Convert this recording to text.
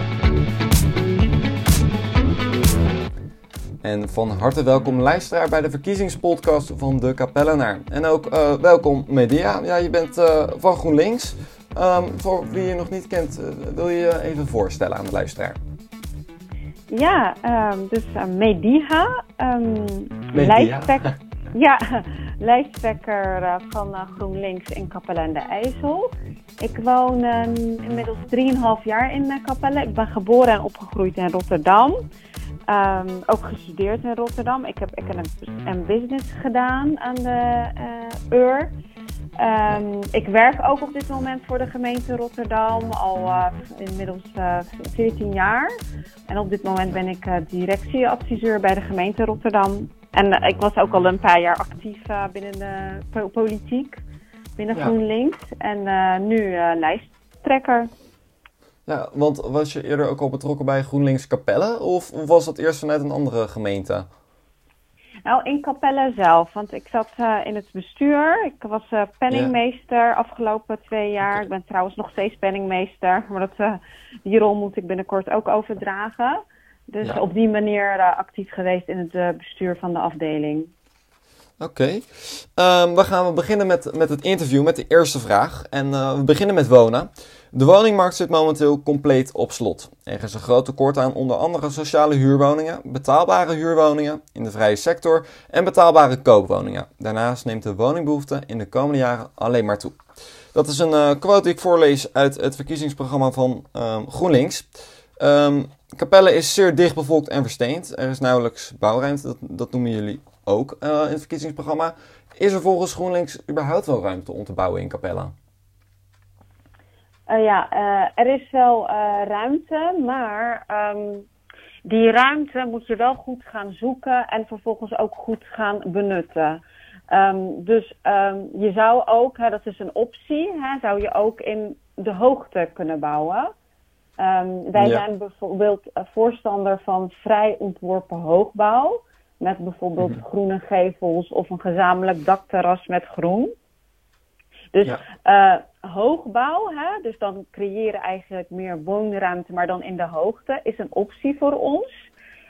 En van harte welkom luisteraar bij de verkiezingspodcast van de Kapellenaar. En ook uh, welkom media. Ja, je bent uh, van GroenLinks. Um, voor wie je nog niet kent, uh, wil je je even voorstellen aan de luisteraar? Ja, um, dus media. Um, lijsttrekker, ja, lijsttrekker van GroenLinks in Capelle aan de IJssel. Ik woon inmiddels 3,5 jaar in Capelle. Ik ben geboren en opgegroeid in Rotterdam. Um, ook gestudeerd in Rotterdam. Ik heb, een, een business gedaan aan de uh, UR. Um, ik werk ook op dit moment voor de gemeente Rotterdam al uh, inmiddels uh, eh, 14 jaar. En op dit moment ben ik directieadviseur bij de gemeente Rotterdam. En ik was ook al een paar jaar actief binnen de po politiek, binnen ja. GroenLinks. En nu lijsttrekker. Want was je eerder ook al betrokken bij GroenLinks Capelle of was dat eerst vanuit een andere gemeente? Nou, in Capelle zelf, want ik zat uh, in het bestuur. Ik was uh, penningmeester afgelopen twee jaar. Okay. Ik ben trouwens nog steeds penningmeester, maar dat, uh, die rol moet ik binnenkort ook overdragen. Dus ja. op die manier actief geweest in het bestuur van de afdeling. Oké. Okay. Um, we gaan beginnen met, met het interview, met de eerste vraag. En we beginnen met wonen. De woningmarkt zit momenteel compleet op slot. Er is een groot tekort aan onder andere sociale huurwoningen, betaalbare huurwoningen in de vrije sector en betaalbare koopwoningen. Daarnaast neemt de woningbehoefte in de komende jaren alleen maar toe. Dat is een uh, quote die ik voorlees uit het verkiezingsprogramma van um, GroenLinks. Um, Capelle is zeer dichtbevolkt en versteend. Er is nauwelijks bouwruimte, dat, dat noemen jullie ook uh, in het verkiezingsprogramma. Is er volgens GroenLinks überhaupt wel ruimte om te bouwen in Capelle? Uh, ja, uh, er is wel uh, ruimte, maar um, die ruimte moet je wel goed gaan zoeken en vervolgens ook goed gaan benutten. Um, dus um, je zou ook, hè, dat is een optie, hè, zou je ook in de hoogte kunnen bouwen. wij ja. zijn bijvoorbeeld voorstander van vrij ontworpen hoogbouw. Met bijvoorbeeld -hmm. groene gevels of een gezamenlijk dakterras met groen. Dus ja. uh, hoogbouw, hè, dus dan creëren eigenlijk meer woonruimte, maar dan in de hoogte, is een optie voor ons.